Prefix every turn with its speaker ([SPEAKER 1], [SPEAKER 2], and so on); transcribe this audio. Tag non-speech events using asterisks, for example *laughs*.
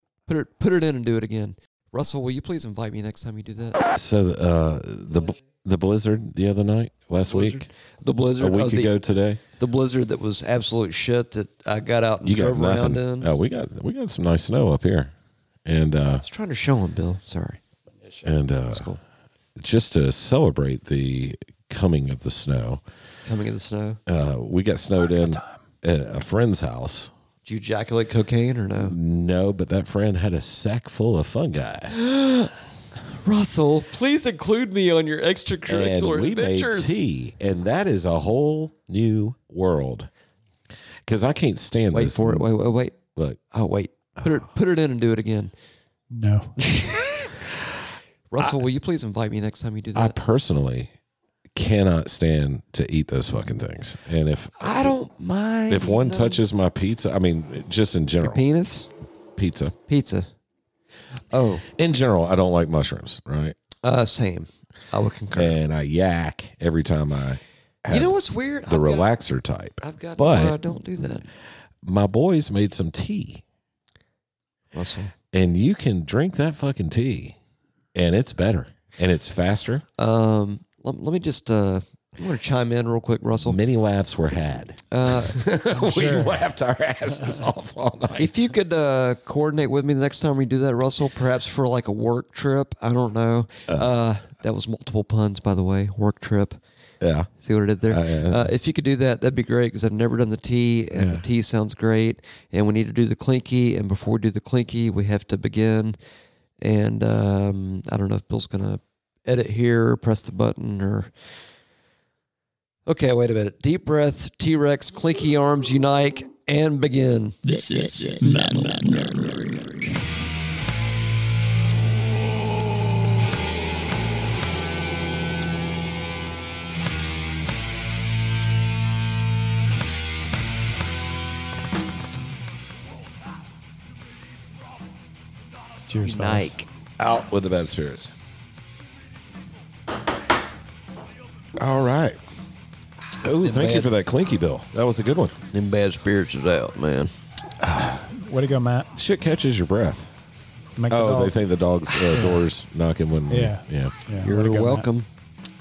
[SPEAKER 1] Put it put it in and do it again. Russell, will you please invite me next time you do that?
[SPEAKER 2] So uh, the bl- the blizzard the other night last
[SPEAKER 1] Blizzard?
[SPEAKER 2] week,
[SPEAKER 1] The blizzard.
[SPEAKER 2] a week
[SPEAKER 1] of the,
[SPEAKER 2] ago today.
[SPEAKER 1] The blizzard that was absolute shit that I got out and
[SPEAKER 2] You got
[SPEAKER 1] drove around
[SPEAKER 2] nothing.
[SPEAKER 1] in.
[SPEAKER 2] Oh, we got we got some nice snow up here, and uh,
[SPEAKER 1] I was trying to show him, Bill. Sorry.
[SPEAKER 2] and uh,
[SPEAKER 1] That's cool.
[SPEAKER 2] just to celebrate the coming of the snow,
[SPEAKER 1] Coming in the snow.
[SPEAKER 2] uh, we got snowed in at a friend's house.
[SPEAKER 1] Did you ejaculate cocaine or no?
[SPEAKER 2] No, but that friend had a sack full of
[SPEAKER 1] *laughs*
[SPEAKER 2] fungi,
[SPEAKER 1] Russell, please include me on your
[SPEAKER 2] and
[SPEAKER 1] extracurricular
[SPEAKER 2] we made
[SPEAKER 1] adventures.
[SPEAKER 2] tea, and that is a whole new world. Because I can't stand
[SPEAKER 1] Wait
[SPEAKER 2] this.
[SPEAKER 1] for it. Wait, wait, wait.
[SPEAKER 2] Look,
[SPEAKER 1] Oh, wait. Put it put it in and do it again. *laughs*
[SPEAKER 3] No.
[SPEAKER 1] Russell, will you please invite me next time you do
[SPEAKER 2] I
[SPEAKER 1] that?
[SPEAKER 2] personally cannot stand to eat those fucking things, and if
[SPEAKER 1] I, don't mind.
[SPEAKER 2] if one touches my pizza, I mean, just in general,
[SPEAKER 1] penis,
[SPEAKER 2] pizza.
[SPEAKER 1] pizza. Oh,
[SPEAKER 2] In general, I don't like mushrooms, right?
[SPEAKER 1] uh, same. I would concur.
[SPEAKER 2] And I yak every time I have
[SPEAKER 1] you know what's weird?
[SPEAKER 2] the
[SPEAKER 1] I've got-
[SPEAKER 2] relaxer type.
[SPEAKER 1] I've got
[SPEAKER 2] but-
[SPEAKER 1] where I don't do that.
[SPEAKER 2] My boys made some tea,
[SPEAKER 1] Russell.
[SPEAKER 2] and you can drink that fucking tea, and it's better and it's faster.
[SPEAKER 1] Um, let, let me just uh, I'm gonna chime in real quick, Russell.
[SPEAKER 2] Many laughs were had.
[SPEAKER 1] Oh. Uh,
[SPEAKER 2] *laughs* we laughed our asses off all night.
[SPEAKER 1] if you could uh, coordinate with me the next time we do that, Russell, perhaps for like a work trip. I don't know. Uh, that was multiple puns, by the way. Work trip.
[SPEAKER 2] Yeah.
[SPEAKER 1] See what I did there?
[SPEAKER 2] Uh, yeah.
[SPEAKER 1] Uh, if you could do that, that'd be great because I've never done the tea, and the tea sounds great. And we need to do the clinky, and before we do the clinky, we have to begin. And um, I don't know if Bill's gonna edit here, or press the button, or okay, wait a minute. Deep breath, T Rex, clinky arms unite, and begin.
[SPEAKER 4] This is Metal Nerd.
[SPEAKER 3] Cheers, fellas.
[SPEAKER 1] Nike.
[SPEAKER 2] Out with the bad spirits. All right. Oh, thank you
[SPEAKER 1] bad-
[SPEAKER 2] for that clinky bill. That was a good one.
[SPEAKER 1] Them bad spirits is out, man.
[SPEAKER 3] Way to go, Matt.
[SPEAKER 2] Shit catches your breath.
[SPEAKER 3] Make the
[SPEAKER 2] Oh,
[SPEAKER 3] dog.
[SPEAKER 2] they think the dog's
[SPEAKER 1] *laughs*
[SPEAKER 2] uh, doors knocking when.
[SPEAKER 3] Yeah.
[SPEAKER 2] yeah.
[SPEAKER 3] Yeah, way to
[SPEAKER 1] You're
[SPEAKER 3] go, Matt.
[SPEAKER 1] welcome.